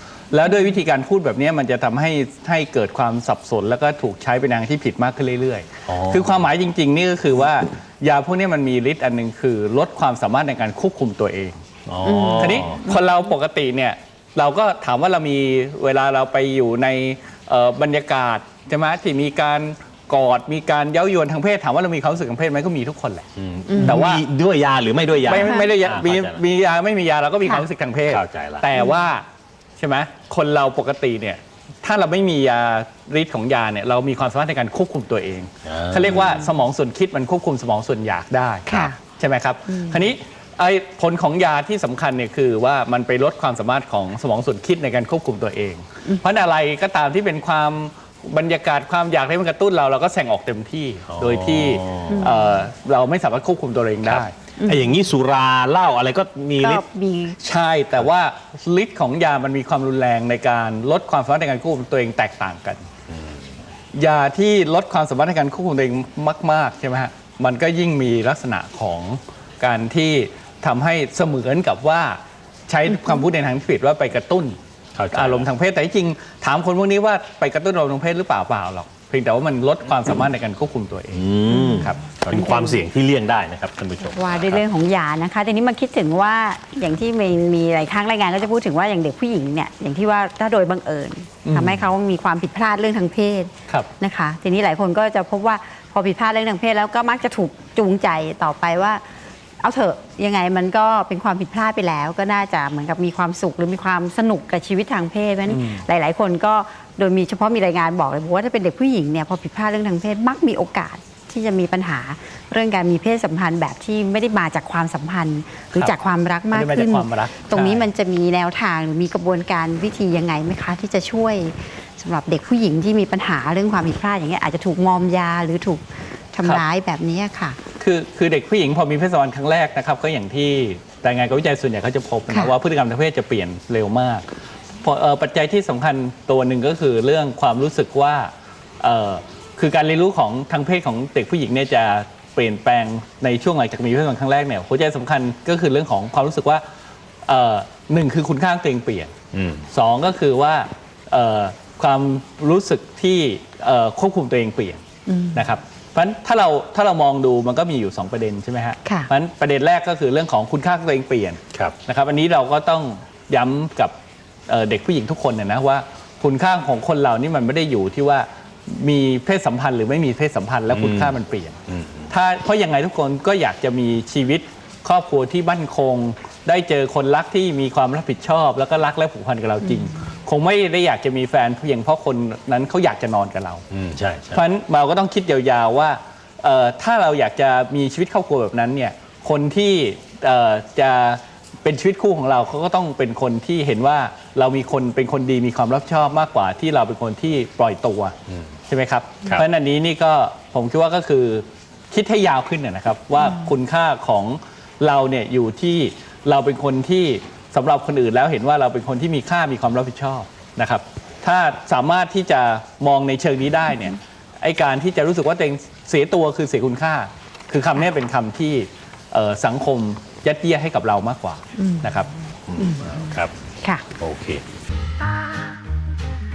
แล้วด้วยวิธีการพูดแบบนี้มันจะทำให้ให้เกิดความสับสน แล้วก็ถูกใช้ไปในทางที่ผิดมากขึ้นเรื่อยอ๋อๆคือความหมายจริง ๆ นี่ก็คือว่ายาพวกนี้มันมีฤทธิ์อันหนึ่งคือลดความสามารถในการควบคุมตัวเองอ๋อทีนี้คนเราปกติเนี่ยเราก็ถามว่าเรามีเวลาเราไปอยู่ในเอ่อบรรยากาศใช่ไหมที่มีการกอดมีการเย้ายวนทางเพศถามว่าเรามีความรู้สึกทางเพศไหมก็มีทุกคนแหละแต่ว่ามีด้วยยาหรือไม่ด้วยยาไม่ไม่ไม่ได้ยาอ่ามีเข้าใจละมียาไม่มียาเราก็มีค่ะความรู้สึกทางเพศเข้าใจละแต่ว่า ใช่ไหมคนเราปกติเนี่ยถ้าเราไม่มียาฤทธิ์ของยาเนี่ยเรามีความสามารถในการควบคุมตัวเองอ่าเขาเรียกว่าสมองส่วนคิดมันควบคุมสมองส่วนอยากได้ค่ะใช่ไหมครับคราวนี้ไอ้ผลของยาที่สำคัญเนี่ยคือว่ามันไปลดความสามารถของสมองส่วนคิดในการควบคุมตัวเอง เพราะอะไรก็ตามที่เป็นความบรรยากาศความอยากให้มันกระตุ้นเราเราก็แสดงออกเต็มที่อ๋อโดยที่เอ่อเราไม่สามารถควบคุมตัวเองได้ ไอ้อย่างนี้สุราเหล้าอะไรก็มีก็ฤทธิ์มีใช่แต่ว่าฤทธิ์ของยามันมีความรุนแรงในการลดความสามารถในการควบคุมตัวเองแตกต่างกันยาที่ลดความสามารถในการควบคุมตัวเองมากๆใช่ไหมฮะมันก็ยิ่งมีลักษณะของการที่ทำให้เสมือนกับว่าใช้คำพูดในทางที่ผิดว่าไปกระตุ้น เข้าใจ อารมณ์ทางเพศแต่ที่จริงถามคนพวกนี้ว่าไปกระตุ้นอารมณ์ทางเพศหรือเปล่าเปล่าหรอกเพียงแต่ว่ามันลดความสามารถในการควบคุมตัวเองอืมครับเป็นความเสี่ยงที่เลี่ยงได้นะครับท่านผู้ชมว่าด้วยเรื่องของยานะคะทีนี้มาคิดถึงว่าอย่างที่มีมีหลายครั้งรายงานก็จะพูดถึงว่าอย่างเด็กผู้หญิงเนี่ยอย่างที่ว่าถ้าโดยบังเอิญอืมทำให้เขามีความผิดพลาดเรื่องทางเพศครับนะคะทีนี้หลายคนก็จะพบว่าพอผิดพลาดเรื่องทางเพศแล้วก็มักจะถูกจูงใจต่อไปว่าเอาเถอะยังไงมันก็เป็นความผิดพลาดไปแล้ว ก็น่าจะเหมือนกับมีความสุขหรือมีความสนุกกับชีวิตทางเพศเพราะฉะนั้นหลาย ๆ คนก็ โดยมีเฉพาะมีรายงานบอกเลยบอกว่าถ้าเป็นเด็กผู้หญิงเนี่ยพอผิดพลาดเรื่องทางเพศมักมีโอกาสที่จะมีปัญหาเรื่องการมีเพศสัมพันธ์แบบที่ไม่ได้มาจากความสัมพันธ์ หรือครับจากความรักมากไม่ได้มาจากขึ้นความรักตรงนี้ใช่มันจะมีแนวทางหรือมีกระบวนการวิธียังไงไหมคะ ที่จะช่วยสำหรับเด็กผู้หญิงที่มีปัญหาเรื่องความผิดพลาดอย่างเงี้ยอาจจะถูกมอมยาหรือถูกทำร้ายแบบนี้ค่ะ คือคือเด็กผู้หญิงพอมีเพศสัมพันธ์ครั้งแรกนะครับก็อย่างที่รายงานกับวิจัยส่วนใหญ่เขาจะพบนะค่ะว่าพฤติกรรมทางเพศจะเปลี่ยนเร็วมากเพราะเอ่อ ปัจจัยที่สำคัญตัวหนึ่งก็คือเรื่องความรู้สึกว่าเอ่อคือการเรียนรู้ของทางเพศของเด็กผู้หญิงเนี่ยจะเปลี่ยนแปลงในช่วงหลังจากมีเพศสัมพันธ์ครั้งแรกเนี่ยหัวใจสำคัญก็คือเรื่องของความรู้สึกว่าเอ่อหนึ่งคือคุณค่าของตัวเองเปลี่ยนอืมสองก็คือว่าเอ่อความรู้สึกที่เอ่อควบคุมตัวเองเปลี่ยนนะครับเพราะฉะนั้นถ้าเราถ้าเรามองดูมันก็มีอยู่ 2 ประเด็นใช่ไหมฮะค่ะเพราะฉะนั้นประเด็นแรกก็คือเรื่องของคุณค่าของตัวเองเปลี่ยนครับนะครับอันนี้เราก็ต้องย้ำกับ เอ่อเด็กผู้หญิงทุกคนนะนะว่าคุณค่าของคนเรานี่มันไม่ได้อยู่ที่ว่ามีเพศสัมพันธ์หรือไม่มีเพศสัมพันธ์แล้วคุณค่ามันเปลี่ยนอืมถ้าเพราะยังไงทุกคนก็อยากจะมีชีวิตครอบครัวที่มั่นคง ได้เจอคนรักที่มีความรับผิดชอบ แล้วก็รักและผูกพันกับเราจริง คงไม่ได้อยากจะมีแฟนเพียงเพราะคนนั้นเขาอยากจะนอนกับเราอืมใช่ใช่เพราะฉะนั้นเราก็ต้องคิดยาวๆว่าเอ่อถ้าเราอยากจะมีชีวิตครอบครัวแบบนั้นเนี่ยคนที่เอ่อจะ เป็นชีวิตคู่ของเราเขาก็ต้องเป็นคนที่เห็นว่าเรามีคนเป็นคนดีมีความรับผิดชอบมากกว่าที่เราเป็นคนที่ปล่อยตัวใช่ไหมครับครับเพราะฉะนั้นอันนี้นี่ก็ผมคิดว่าก็คือคิดให้ยาวขึ้นนะนะครับว่าคุณค่าของเราเนี่ยอยู่ที่เราเป็นคนที่สำหรับคนอื่นแล้วเห็นว่าเราเป็นคนที่มีค่ามีความรับผิดชอบนะครับ ถ้าสามารถที่จะมองในเชิงนี้ได้เนี่ยไอการที่จะรู้สึกว่าตัวเองเสียตัวคือเสียคุณค่า คือคำนี้เป็นคำที่เอ่อสังคม ยัดเยียดให้กับเรามากกว่านะครับครับ ค่ะ โอเค